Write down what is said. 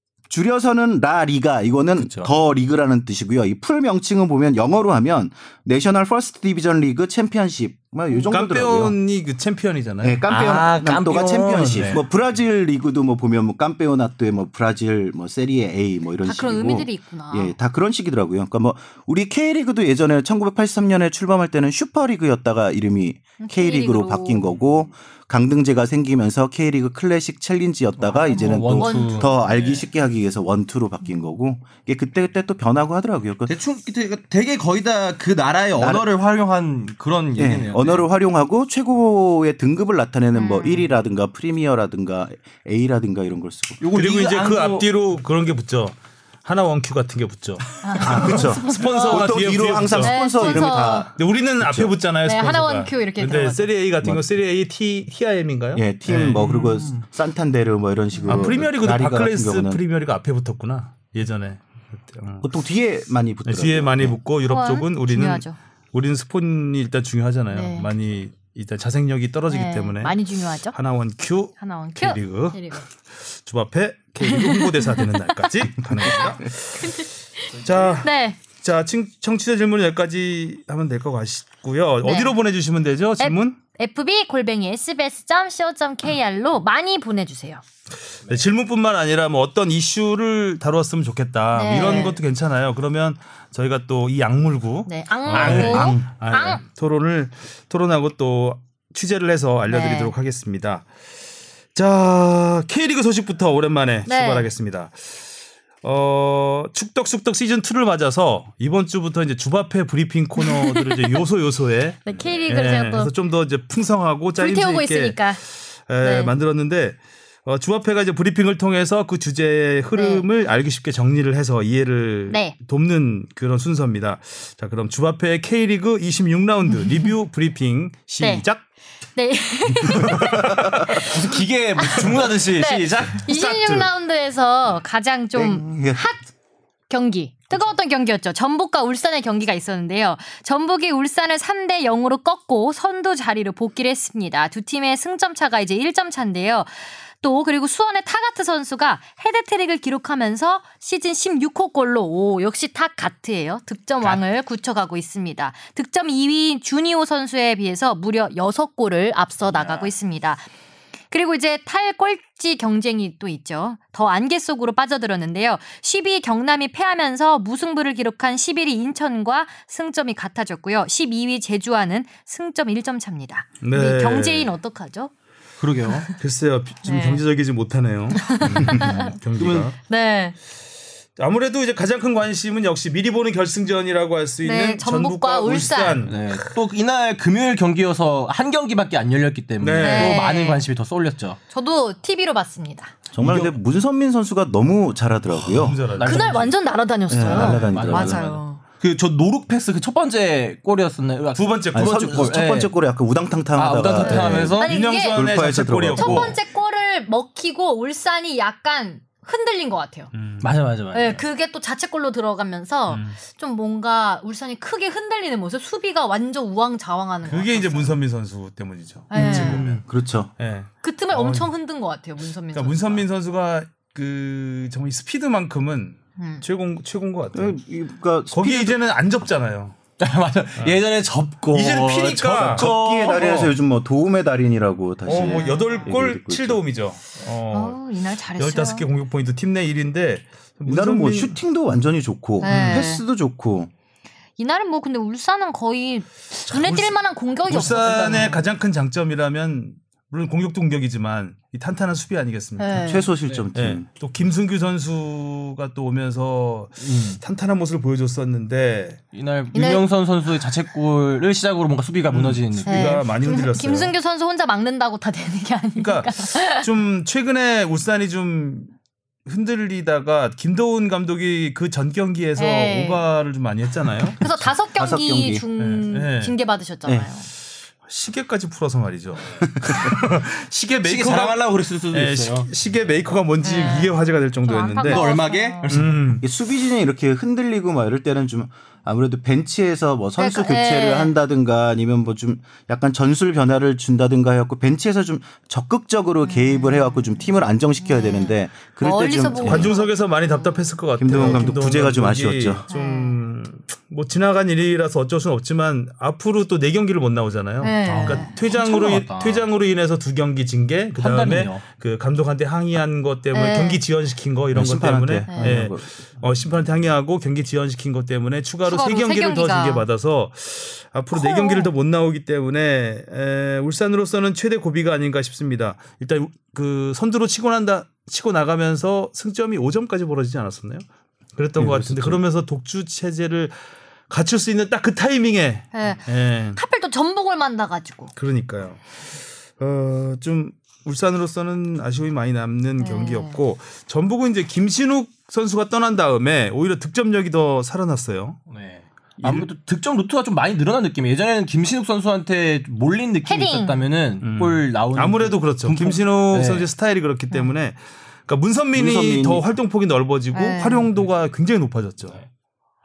줄여서는 라 리가 이거는 그쵸. 더 리그라는 뜻이고요. 이 풀 명칭은 보면 영어로 하면 내셔널 퍼스트 디비전 리그 챔피언십 뭐이 음, 정도더라고요. 깜페온이 그 챔피언이잖아요. 네, 아, 깜페오나토가 깜페온. 챔피언십. 네. 뭐 브라질 리그도 뭐 보면 뭐 깜페오나토의 뭐 브라질 뭐 세리에 A 뭐 이런 다 식이고. 그런 의미들이 있구나. 예, 다 그런 식이더라고요. 그러니까 뭐 우리 K리그도 예전에 1983년에 출범할 때는 슈퍼리그였다가 이름이 음, K리그로 K리그로 바뀐 거고 강등제가 생기면서 K리그 클래식 챌린지였다가 이제는 뭐 또 음, 원투. 원투. 더 알기 쉽게 하기 위해서 원투로 바뀐 거고 이게 그때 그때 또 변하고 하더라고요. 그 대충 되게 거의 다 그 나라의 언어를 활용한 그런 예, 얘기네요. 언어를 활용하고 최고의 등급을 나타내는 뭐 음. 1이라든가 프리미어라든가 A라든가 이런 걸 쓰고 요거 그리고 리그 이제 그 안으로- 앞뒤로 그런 게 붙죠. 하나 원큐 같은 게 붙죠. 아, 그렇죠. 스폰서가 보통 뒤에 뒤로 붙죠. 항상 네, 스폰서 이름이 다 근데 우리는 앞에 붙잖아요. 네, 스폰서가. 하나원 큐 이렇게 근데 들어가죠. 세리 A 같은 건 세리 A T T I M인가요? 예, 팀 뭐 그리고 산탄데르 뭐 이런 식으로 네. 아 프리미어리그도 라리가 같은 바클레스 경우는 프리미어리그 앞에 붙었구나 예전에. 어. 보통 뒤에 많이 네, 붙더라고요. 뒤에 많이 붙고 유럽 쪽은 우리는 중요하죠. 우리는 스폰이 일단 중요하잖아요. 네. 많이 일단 자생력이 떨어지기 네, 때문에 많이 중요하죠. 하나원 큐 하나원 큐. K리그 K리그. 주바페 K리그 홍보대사 되는 날까지 가능합니다. 자, 네. 자 청- 청취자 질문은 여기까지 하면 될 것 같고요. 네. 어디로 보내주시면 되죠? 질문? FB 골뱅이 sbs.co.kr로 많이 보내주세요. 네, 질문뿐만 아니라 뭐 어떤 이슈를 다루었으면 좋겠다 뭐 네. 이런 것도 괜찮아요. 그러면 저희가 또 이 약물구 네, 앙, 악마고 아, 네. 토론을 토론하고 또 취재를 해서 알려드리도록 네. 하겠습니다. 자 K리그 소식부터 오랜만에 네. 출발하겠습니다. 어 축덕숙덕 시즌 2를 맞아서 이번 주부터 이제 주바페 브리핑 코너들을 이제 요소 요소에 네, 예, K리그를 제가 그래서 또 좀 더 이제 풍성하고 짜임새 불태우고 있게 있으니까 예, 네. 만들었는데 어, 어, 주합회가 이제 브리핑을 통해서 그 주제의 흐름을 알기 쉽게 정리를 해서 이해를 네. 돕는 그런 순서입니다. 자, 그럼 주합회 K리그 26라운드 리뷰 브리핑 시작. 네. 무슨 기계 뭐 주문하듯이 네. 시작. 26라운드에서 가장 좀 이게 경기. 뜨거웠던 경기였죠. 전북과 울산의 경기가 있었는데요. 전북이 울산을 3대 0으로 꺾고 선두 자리로 복귀를 했습니다. 두 팀의 승점 차가 이제 1점 차인데요. 또 그리고 수원의 타가트 선수가 헤드트릭을 기록하면서 시즌 16호 골로 오 역시 타가트예요. 득점왕을 굳혀가고 있습니다. 득점 2위인 주니오 선수에 비해서 무려 6골을 앞서 나가고 있습니다. 그리고 이제 탈꼴찌 경쟁이 또 있죠. 더 안개 속으로 빠져들었는데요. 12위 경남이 패하면서 무승부를 기록한 11위 인천과 승점이 같아졌고요. 12위 제주와는 승점 1점 차입니다. 네. 이 경제인 어떡하죠? 그러게요. 글쎄요, 좀 네. 경제적이지 못하네요. 음, 경기가. 네. 아무래도 이제 가장 큰 관심은 역시 미리 보는 결승전이라고 할 수 있는 네, 전북과 전북과, 울산. 네. 또 이날 금요일 경기여서 한 경기밖에 안 열렸기 때문에 네. 네. 또 많은 관심이 더 쏠렸죠. 저도 TV로 봤습니다. 정말 근데 문선민 선수가 너무 잘하더라고요. 너무 잘하죠. 그날 완전 아, 네, 날아다녔어요. 날라다니더라고요. 맞아요. 그 저 노룩 패스 그 첫 번째 골이었었나요? 두 번째 네. 골. 네. 아니, 두 번째 첫, 골. 첫 번째 예. 골에 약간 우당탕탕하다가 아, 우당탕탕하면서 아니, 윤영수의 돌파해서 자책골이었고. 첫 뭐? 번째 골을 먹히고 울산이 약간 흔들린 것 같아요. 맞아 맞아 맞아. 네, 그게 또 자책골로 들어가면서 음. 좀 뭔가 울산이 크게 흔들리는 모습, 수비가 완전 우왕좌왕하는 것 그게 이제 같았어요. 문선민 선수 때문이죠. 네. 지금 보면. 그렇죠. 예. 그 틈을 어. 엄청 흔든 것 같아요, 문선민. 그러니까 문선민 선수가 그 정말 이 스피드만큼은 음. 최고 최고인 것 같아요. 그러니까 거기 에 이제는 안 접잖아요. 맞아. 예전에 접고 이제는 피니까 기의 달인에서 요즘 뭐 도움의 달인이라고 다시 어, 뭐 여덟 얘기를 골 듣고 칠도움이죠 어. 어우, 이날 잘했어요. 15개 공격 포인트 팀 내 1인데 이날은 뭐 슈팅도 완전히 좋고 네. 패스도 좋고 이날은 뭐 근데 울산은 거의 눈에 띌 만한 공격이 울산의 없었잖아요. 가장 큰 장점이라면 물론 공격도 공격이지만 이 탄탄한 수비 아니겠습니까? 네. 최소 실점팀. 예. 또 김승규 선수가 또 오면서 음. 탄탄한 모습을 보여줬었는데 이날 이날- 음. 윤영선 선수의 자책골을 시작으로 뭔가 수비가 무너지는 느낌. 우리가 많이 네. 김- 흔들렸어요. 김승규 선수 혼자 막는다고 다 되는 게 아니니까. 그러니까 좀 최근에 울산이 좀 흔들리다가 김도훈 감독이 그 전 경기에서 네. 오바를 좀 많이 했잖아요. 그래서 다섯 경기, 다섯 경기. 중 그렇죠. 네, 네. 징계 받으셨잖아요. 시계까지 풀어서 말이죠. 시계 시계 메이커가 자랑하려고 그랬을 수도 예, 시, 있어요. 시계 메이커가 뭔지 이게 화제가 될 정도였는데. 이거 얼마게? 어. 음. 이게 수비진이 이렇게 흔들리고 막 이럴 때는 좀 아무래도 벤치에서 뭐 선수 그러니까, 교체를 예. 한다든가 아니면 뭐 좀 약간 전술 변화를 준다든가 해갖고 벤치에서 좀 적극적으로 개입을 해갖고 좀 팀을 안정시켜야 되는데 그럴 음. 멀리서 때좀 예. 보고 관중석에서 많이 답답했을 것 같아요. 어. 김동훈 감독 부재가 좀 감독이 아쉬웠죠. 좀, 뭐, 지나간 일이라서 어쩔 수는 없지만, 앞으로 또 네 경기를 못 나오잖아요. 네. 그러니까 퇴장으로, 엄청 인- 나갔다. 퇴장으로 인해서 두 경기 징계, 그 다음에 판단이네요. 그 감독한테 항의한 것 때문에 네. 경기 지연시킨 거 이런 것 때문에. 네, 심판한테 네. 예. 어, 심판한테 항의하고 경기 지연시킨 것 때문에 추가로 추가로 세 경기를 세 더 경기가. 징계 받아서 앞으로 네 커요. 경기를 더 못 나오기 때문에 에, 울산으로서는 최대 고비가 아닌가 싶습니다. 일단 우- 그 선두로 치고 난다 치고 나가면서 승점이 5점까지 벌어지지 않았었나요? 그랬던 네, 것 같은데 그랬었죠. 그러면서 독주 체제를 갖출 수 있는 딱 그 타이밍에 네. 예, 하필 또 전북을 만나가지고. 그러니까요. 어, 좀 울산으로서는 아쉬움이 많이 남는 네. 경기였고 전북은 이제 김신욱 선수가 떠난 다음에 오히려 득점력이 더 살아났어요. 네. 아무래도 득점 루트가 좀 많이 늘어난 느낌이에요. 예전에는 김신욱 선수한테 몰린 느낌이 헤딩. 있었다면은 골 나오는 음. 아무래도 그렇죠. 분포- 김신욱 음, 네. 선수의 스타일이 그렇기 때문에 그러니까 문선민이, 문선민이- 더 활동폭이 넓어지고 네. 활용도가 굉장히 높아졌죠.